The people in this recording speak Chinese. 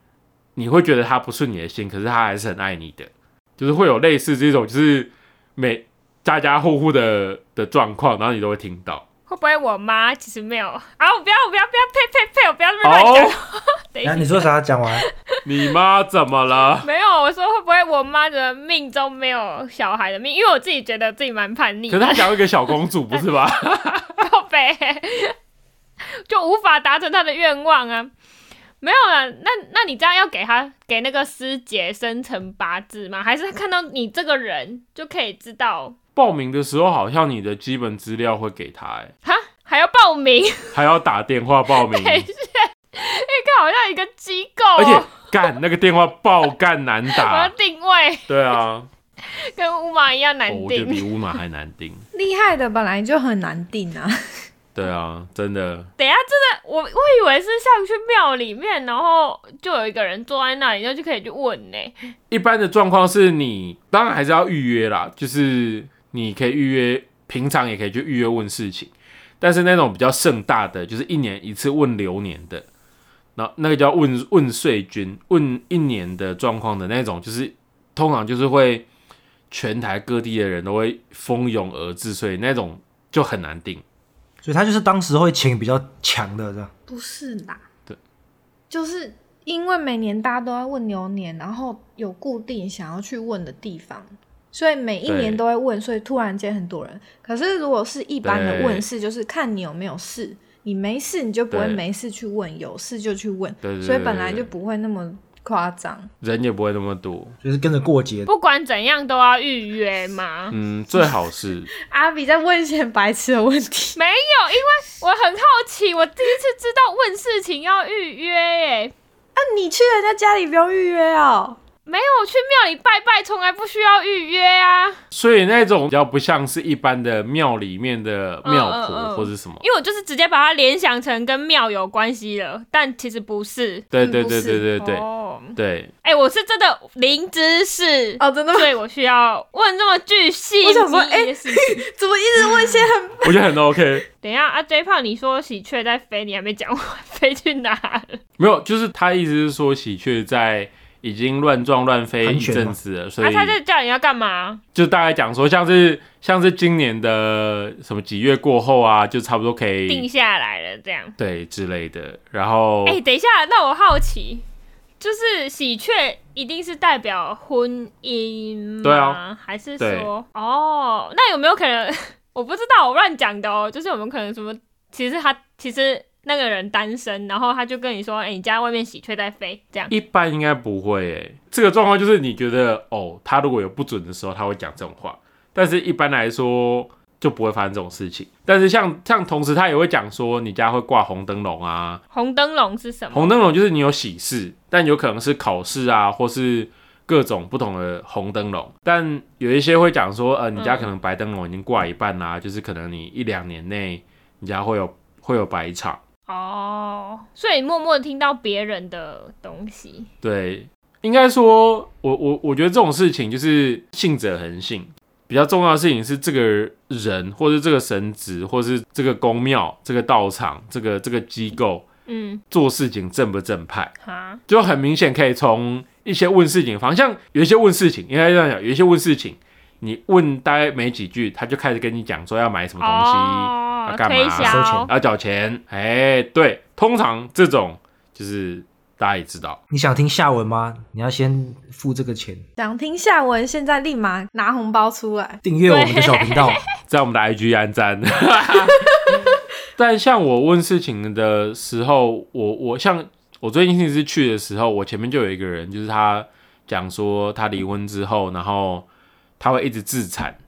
你会觉得他不顺你的心，可是他还是很爱你的。就是会有类似这种，就是每家家户户的的状况，然后你都会听到。会不会我妈其实没有啊？我不要，我不要，不要呸呸呸！我不要这么乱讲。等一下那哎你说啥？讲完，哦你妈怎 么了？没有，我说会不会我妈的命中没有小孩的命？因为我自己觉得自己蛮叛逆可是的，她想要一个小公主，不是吧？ 靠北， 就无法达成她的愿望啊。没有啦，那那你这样要给她给那个师姐生辰八字吗？还是她看到你这个人就可以知道？报名的时候好像你的基本资料会给她、欸，哈，还要报名？还要打电话报名，等一下，那个好像一个机构、哦，而且啊干那个电话爆干难我要打。定位对啊，跟乌马一样难哦我觉得比定。乌马还难定。厉害的本来就很难定啊。对啊，真的，等一下，真的，我我以为是像去庙里面，然后就有一个人坐在那里，然后就可以去问呢、一般的状况是你当然还是要预约啦，就是你可以预约，平常也可以去预约问事情，但是那种比较盛大的，就是一年一次问流年的，那那个叫问问岁君，问一年的状况的那种，就是通常就是会全台各地的人都会蜂拥而至，所以那种就很难定。所以他就是当时会请比较强的这样。不是啦，对，就是因为每年大家都要问牛年，然后有固定想要去问的地方，所以每一年对都会问，所以突然间很多人。可是如果是一般的对问事，就是看你有没有事，你没事你就不会对没事去问，有事就去问，对对对所以本来就对对不会那么夸张。人也不会那么多，就是跟着过节，不管怎样都要预约吗？嗯，最好是阿比在问一些很白痴的问 题，啊没有，因为我很好奇，我第一次知道问事情要预约耶、那你去人家家里不用预约哦。没有，我去庙里拜拜从来不需要预约啊，所以那种比较不像是一般的庙里面的庙嗯嗯嗯婆或者什么。因为我就是直接把它联想成跟庙有关系了，但其实不是。对嗯对不对对是对对哦，对，哎、我是真的零知识哦，真的吗？所以我需要问这么巨 细我想说哎靡遗的事情。怎么一直问一些很 我觉得很 OK。等一下，阿 J 胖，你说喜鹊在飞，你还没讲完 飞去哪了？没有，就是他意思是说喜鹊在已经乱撞乱飞一盘旋吗阵子了，所啊，以他在叫你要干嘛？就大概讲说，像是像是今年的什么几月过后啊，就差不多可定以下来了，这样。对之类的。然后哎、等一下，那我好奇，就是喜鹊一定是代表婚姻吗？对啊，还是对说哦？那有没有可能？ 我不知道，我乱讲的哦。就是有没有可能什么？其实他其实那个人单身，然后他就跟你说：“哎、你家外面喜鹊在飞。”这样。一般应该不会诶、这个状况就是你觉得哦，他如果有不准的时候，他会讲这种话，但是一般来说就不会发生这种事情。但是像像同时他也会讲说，你家会挂红灯笼啊， 红灯笼是什么？红灯笼就是你有喜事，但有可能是考试啊，或是各种不同的红灯笼。但有一些会讲说，呃，你家可能白灯笼已经挂一半啦、就是可能你一两年内你家会有会有白场。哦，所以默默地听到别人的东西，对，应该说，我我我觉得这种事情就是信者恒信。比较重要的事情是这个人，或是这个神职，或是这个公庙、这个道场、这个这个机构嗯，做事情正不正派。哈，就很明显可以从一些问事情的方向，像有一些问事情，应该这样讲，有一些问事情，你问大概没几句，他就开始跟你讲说要买什么东西，哦要，干嘛推收钱销，要缴钱。哎、对，通常这种就是大家也知道，你想听下文吗？你要先付这个钱，想听下文，现在立马拿红包出来。订阅我们的小频道。在我们的 IG 按赞。 但像我问事情的时候，我我像我最近是去的时候，我前面就有一个人，就是他讲说他离婚之后，然后他会一直自残。